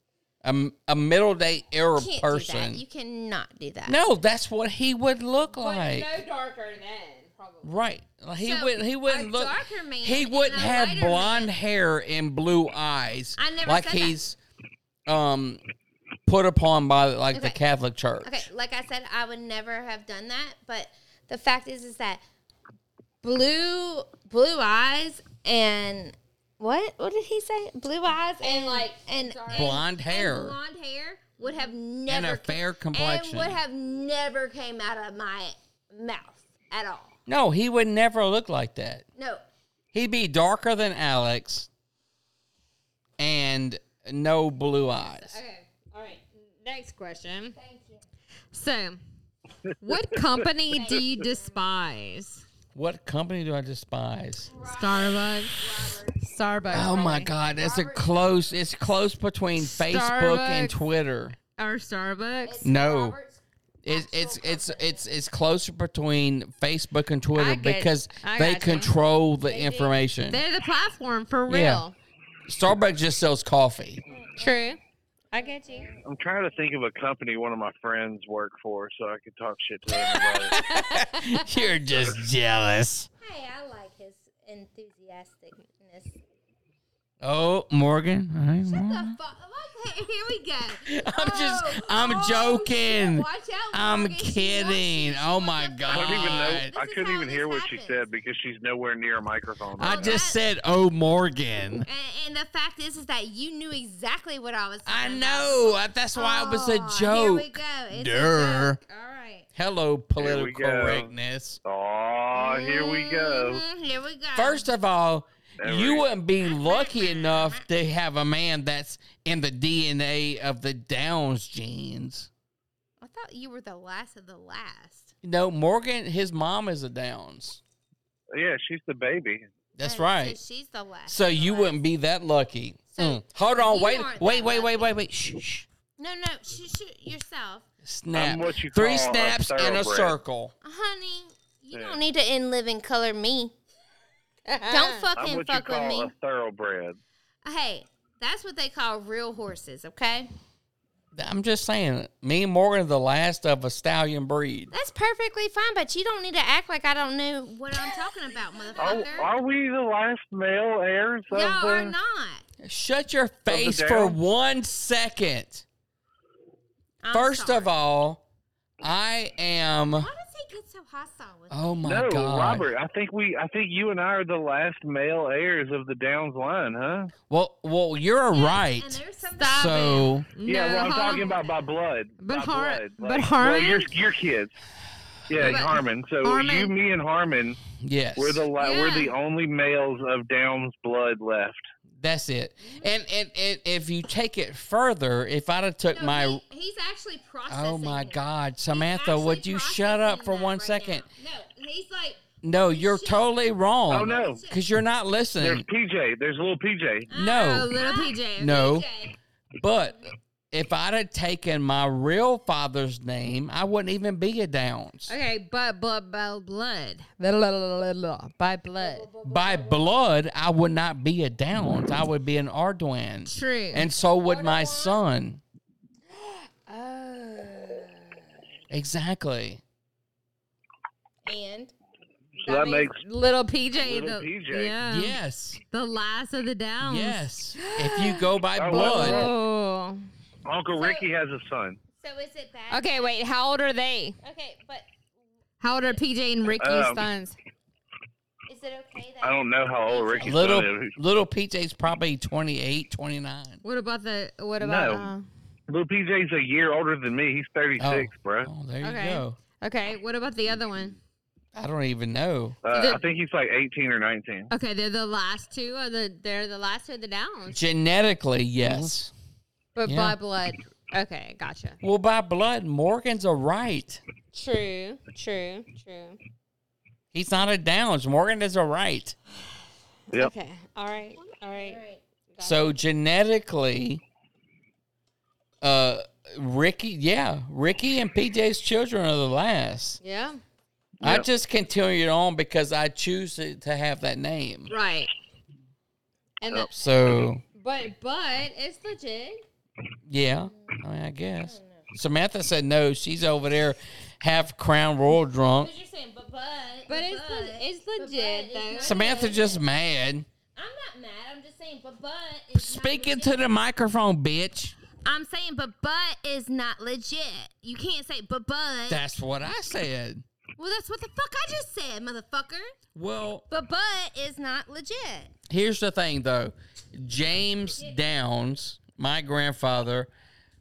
a, a middle day Arab Can't do person. that. You cannot do that. No, that's what he would look like. darker than probably. Right. He So, would he wouldn't a look darker man he and wouldn't a have lighter blonde hair and blue eyes. I never like said that. he's um put upon by like the Okay. Catholic Church. Okay, like I said, I would never have done that, but the fact is, is that blue blue eyes and what what did he say? Blue eyes and, like and and- Blonde hair. and blonde hair would have And never a ca- fair complexion. and would have never came out of my mouth at all. no, he would never look like that. No, He'd be darker than Alex and no blue eyes. Okay. All right. Next question. Thank you. So, what company do you despise? What company do I despise? Starbucks. Starbucks. Oh my god, that's a close it's close between Facebook and Starbucks. Twitter. Or Starbucks. No. It's it's it's it's it's closer between Facebook and Twitter I get- because I they gotcha. control the information. They're the platform for Yeah. real. Starbucks just sells coffee. True. I get you. I'm trying to think of a company one of my friends worked for so I could talk shit to them about it. You're just jealous. Hey, I like his enthusiasticness. Oh, Morgan. All right, Morgan. The fu- okay, here we go. I'm just Oh, I'm oh, joking. shit, watch out, I'm Morgan. She kidding. wants- she Oh wants my to- I don't even god. know. I This is couldn't how even this hear what she happens. said because she's nowhere near a microphone. I right just said oh Morgan. And, and the fact is, is that you knew exactly what I was. I Talking know. I- That's why it was a Oh, about. Here we joke. go. It's Durr. a joke. All right. Hello we political go. correctness. now. Oh, here we go. Mhm, here we go. First of all, There you we- wouldn't be lucky enough to have a man that's in the DNA of the Downs genes. I thought you were the last of the last. You know, Morgan, his mom is a Downs. Yeah, she's the baby. That's And so right. she's the last. So of the you last. wouldn't be that lucky. So Mm. Hold on, you wait, aren't wait, that wait, wait, lucky. wait, wait. Shh, shh. No, no, shoot, shoot yourself, Snap. I'm what you Three call a snaps in a thoroughbred. circle. Uh, honey. You Yeah. don't need to end living color me. Don't I'm fucking what you fuck with call me. a thoroughbred. Hey, that's what they call real horses. Okay, I'm just saying, me and Morgan are the last of a stallion breed. that's perfectly fine. But you don't need to act like I don't know what I'm talking about, Are, motherfucker. Oh, are we the last male heirs of Y'all the? are not. Shut your face down? for one second. I'm First sorry. of all, I am. why does he get so hostile with? Oh my no, god, Robert. I think we. I think you and I are the last male heirs of the Downs line, huh? Well, well, you're Yes, And right. there's something. Stop it. So Yeah, well, I'm Har- talking about by blood. But by Har- blood. but Well, Harmon? your your kids. Yeah, But- Harmon. So Harmon- you, me, and Harmon, yes, we're the la- we're Yeah. the only males of Down's blood left. that's it. And, and and if you take it further, if I'd have took No, my he- he's actually processing. Oh my it. God, He's Samantha, actually would you shut up for processing that one right second? now. No, he's like, No, you're Shut- totally wrong. Oh, no. because you're not There's listening. PJ. There's little PJ. Oh, No, little PJ. no. okay, But if I'd have taken my real father's name, I wouldn't even be a Downs. Okay, but blood, by blood, Blah, blah, blah, blah, blah. by blood. By blood, I would not be a Downs. I would be an Arduin, True. and so would my son. Exactly. and So that makes little PJ. Little the, PJ. Yeah. Yes. The last of the downs. Yes. If you go by Oh, blood, well, Oh. Uncle Ricky has a son. so is it bad? Okay, wait. How old are they? Okay, but How old are PJ and Ricky's Um, sons? is it okay that I don't know how old Ricky's son little is. little PJ's probably 28, 29. What about the? What about? No. Little PJ's a year older than me. He's 36, bro. Oh, there Uh, you okay. go. Okay. What about the other one? I don't even know. Uh, the- I think he's like 18 or 19. Okay, they're the last two. Or the they're the last two of the downs, Genetically, yes. but Yeah. by blood. Okay, gotcha. Well, by blood, Morgan's a right. True. True. True. He's not a downs. Morgan is a right. Yep. Okay. All right. All right. So genetically, uh, Ricky, yeah, Ricky and PJ's children are the last. Yeah. I Yep. just continued on because I choose to, to have that name. Right. And Yep. So but but it's legit. yeah, I mean, I guess Samantha said no. She's over there, half crown royal drunk. you're saying, but but But it's le- it's legit but it's though. Samantha just mad. I'm not mad. I'm just saying, but but is Speaking not legit. to the microphone, bitch. I'm saying, but but is not legit. You can't say, but but. That's what I said. well, that's what the fuck I just said, motherfucker. Well, But but is not legit. here's the thing though. James Downs, my grandfather,